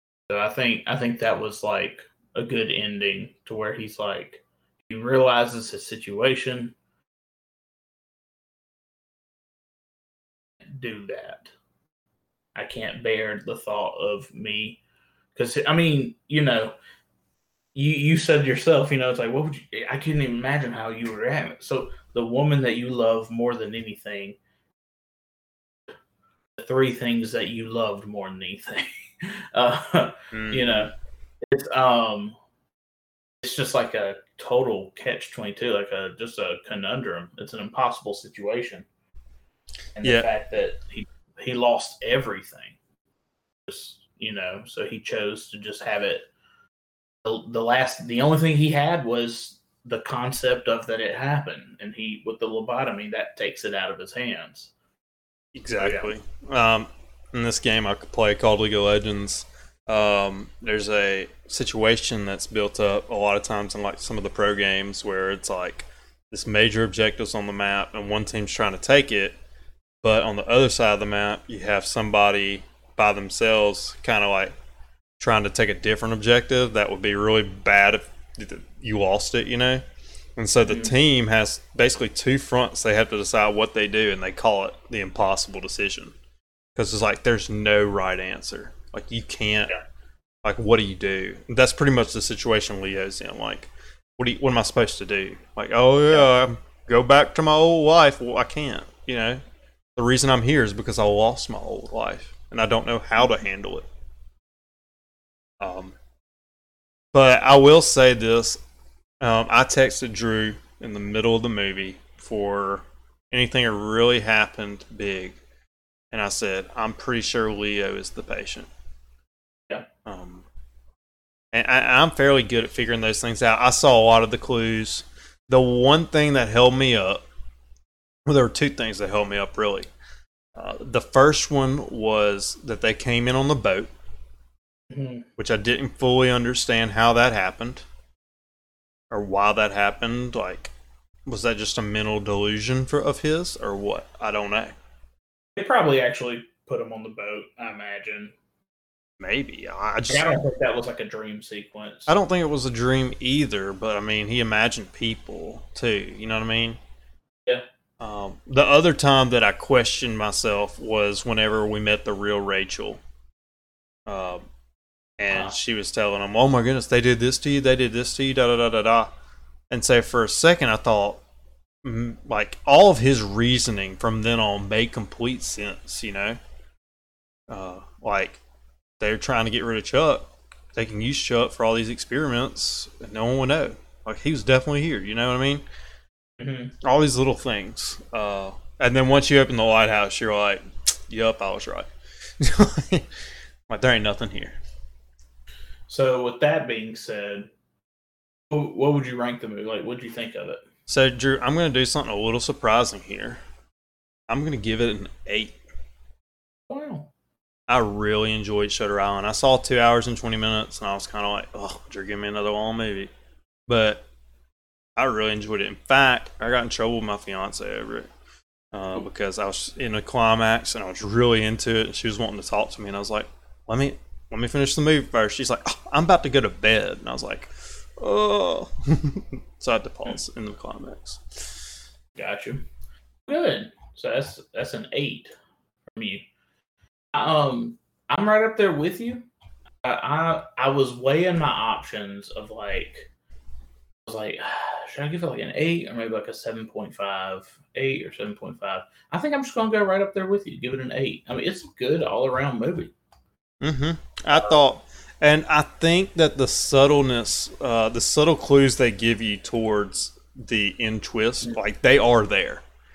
So I think I think that was like a good ending to where he's like he realizes his situation. Do that. I can't bear the thought of me because I mean, you know, you you said yourself, you know, it's like what would you? I couldn't even imagine how you were at. So the woman that you love more than anything, the three things that you loved more than anything, uh, mm. you know, it's um, it's just like a total catch twenty two, like a just a conundrum. It's an impossible situation. and the fact that he he lost everything. Just you know, so he chose to just have it. The, the last, the only thing he had was the concept of that it happened, and he with the lobotomy that takes it out of his hands. Exactly. Um, in this game, I could play called League of Legends. Um, there's a situation that's built up a lot of times in like some of the pro games where it's like this major objectives on the map, and one team's trying to take it, but on the other side of the map, you have somebody by themselves, kind of like trying to take a different objective that would be really bad if you lost it, you know. And so the Mhm. team has basically two fronts they have to decide what they do, and they call it the impossible decision. Because it's like there's no right answer. Like you can't. Yeah. Like what do you do? That's pretty much the situation Leo's in. Like, what do you, what am I supposed to do? Like, oh yeah, go back to my old life. Well, I can't. You know, the reason I'm here is because I lost my old life, and I don't know how to handle it. Um, but I will say this: um, I texted Drew in the middle of the movie for anything that really happened big, and I said, "I'm pretty sure Leo is the patient." Um, and I, I'm fairly good at figuring those things out. I saw a lot of the clues. The one thing that held me up, well, there were two things that held me up really. Uh, the first one was that they came in on the boat Mhm. which I didn't fully understand how that happened or why that happened. Like, was that just a mental delusion for of his or what? I don't know. They probably actually put him on the boat. I imagine. Maybe I just I don't think that was like a dream sequence. I don't think it was a dream either. But I mean, he imagined people too. You know what I mean? Yeah. Um, the other time that I questioned myself was whenever we met the real Rachel. Um, and Ah. she was telling him, "Oh my goodness, they did this to you. They did this to you." Da da da da da. And so for a second, I thought, like all of his reasoning from then on made complete sense. You know, uh, like they're trying to get rid of Chuck. They can use Chuck for all these experiments, and no one would know. Like he was definitely here. You know what I mean? Mhm. all these little things. Uh, and then once you open the lighthouse, you're like, "Yup, I was right." like there ain't nothing here. So, with that being said, what would you rank the movie? Like, what did you think of it? So, Drew, I'm going to do something a little surprising here. I'm going to give it an eight. Wow. I really enjoyed Shutter Island. I saw two hours and 20 minutes, and I was kind of like, "Oh, Drew, give me another long movie." But I really enjoyed it. In fact, I got in trouble with my fiance over it uh, because I was in a climax and I was really into it, and she was wanting to talk to me, and I was like, "Let me let me finish the movie first. She's like, "Oh, "I'm about to go to bed," and I was like, "Oh," so I had to pause in the climax. Got you. Good. So that's that's an eight from you. Um, I'm right up there with you. I I, I was weighing my options of like, I was like, should I give it like an eight or maybe like a 7.5, eight or 7.5? I think I'm just gonna go right up there with you. Give it an eight. I mean, it's a good all around movie. Mm-hmm. I thought, and I think that the subtleness, uh, the subtle clues they give you towards the end twist, like they are there,